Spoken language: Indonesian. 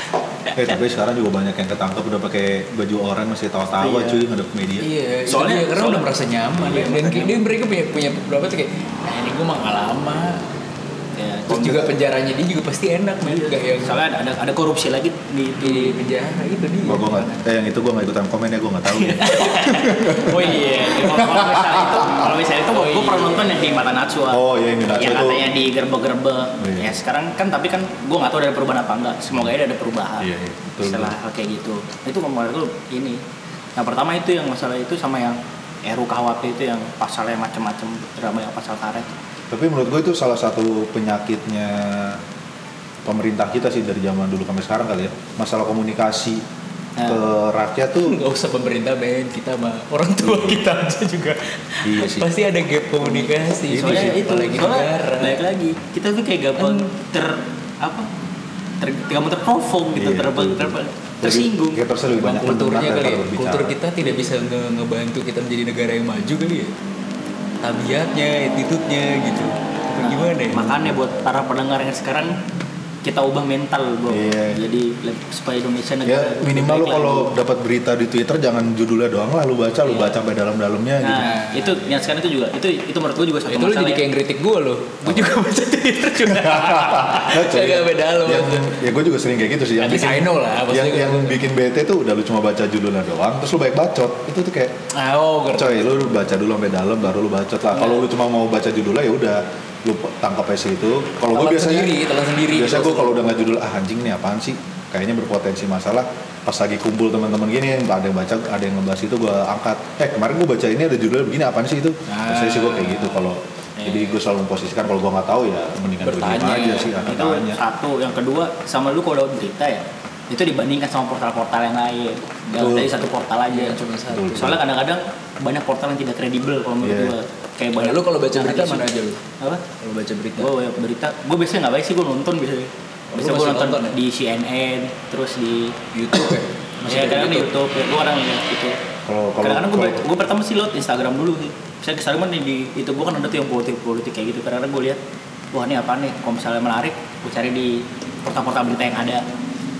Eh tapi sekarang juga banyak yang ketangkap udah pakai baju oranye masih tawa-tawa Iya. cuy ngadep media. Iya, Soalnya- soalnya karena soalnya- udah merasa nyaman Iya, dan dia mereka punya punya berapa tuh kayak nah ini gue mah nggak lama ya terus juga penjaranya dia juga pasti enak men. Nggak yang soalnya ada, ada ada korupsi lagi di, di penjara itu dia. Gua, gua nggak, eh yang itu gua nggak ikutan komen ya, gua nggak tahu. oh iya kalau kalau misalnya itu kalau misalnya itu Oh, gue iya. pernah nonton yang di mata Najwa Oh, iya, yang di Najwa yang katanya di gerbek-gerbek. Oh, iya. ya sekarang kan tapi kan gue nggak tahu ada perubahan apa enggak semoga aja ada perubahan. Iya, iya, betul, setelah hal kayak gitu. Itu kemarin tuh ini. Yang pertama itu yang masalah itu sama yang RUU KWP itu yang pasalnya macam-macam drama yang pasal karet Tapi menurut gue itu salah satu penyakitnya pemerintah kita sih dari zaman dulu sampai sekarang kali ya. Masalah komunikasi Ya. ke rakyat tuh nggak usah pemerintah men. Kita mah orang tua kita aja juga. Iya sih. pasti ada gap komunikasi Ini soalnya sih, itu apalagi soalnya negara. lagi kita tuh kayak gampang ter apa ter, gampang terprovok gitu Iya, terbang terbang tersinggung. Kita harus lebih banyak kulturnya kali ya, kultur kita tidak bisa nge- ngebantu kita menjadi negara yang maju kali ya tabiatnya attitude-nya gitu. Apa gimana ya? Makanya buat para pendengar yang sekarang kita ubah mental bro. Iya. jadi supaya Indonesia Ya negara minimal lu kalau dapat berita di Twitter jangan judulnya doang lah lu baca, lu Iya. baca sampai dalam-dalamnya gitu. nah itu yang sekarang itu juga itu itu menurut gue juga satu itu masalah jadi ya. kayak ngeritik gue loh gue juga baca Twitter juga. Nah, Kagak beda lo yang, ya gue juga sering kayak gitu sih. Yang bikin, I know lah, yang, yang gitu. bikin bete tuh udah lu cuma baca judulnya doang terus lu baik bacot. Itu tuh kayak ah oh coy lu baca dulu sampai dalam baru lu bacot lah. Kalau lu cuma mau baca judulnya ya udah lu tangkap aja situ kalau gue biasanya sendiri, telan sendiri biasa gitu. gue kalau udah nggak judul ah anjing nih apaan sih kayaknya berpotensi masalah pas lagi kumpul teman-teman gini ada yang baca ada yang ngebahas itu gue angkat eh kemarin gue baca ini ada judulnya begini apaan sih itu Ah. biasanya sih gue kayak gitu kalau Iya. jadi gue selalu memposisikan kalau gue nggak tahu ya mendingan gue diem Bertanya. aja sih itu tanya satu yang kedua sama lu kalau berita ya itu dibandingkan sama portal-portal yang lain nggak dari satu portal aja Iya, cuma satu. Soalnya kadang-kadang banyak portal yang tidak kredibel kalau menurut Iya. gua kayak banyak lu kalau baca berita mana aja lu? apa? Kalau baca berita. Gue banyak berita. Gue biasanya nggak baik sih gue nonton biasanya. Oh, biasanya gue nonton nonton ya? di CNN terus di YouTube ya? Ya kadang di YouTube ya gue orang lihat gitu. Kalau kalau kadang-kadang gue pertama sih liat Instagram dulu sih. Saya Instagram kan di itu gue kan ada tuh yang politik politik kayak gitu. Kadang-kadang gue lihat wah ini apa nih? Kalau misalnya menarik gue cari di portal-portal berita yang ada.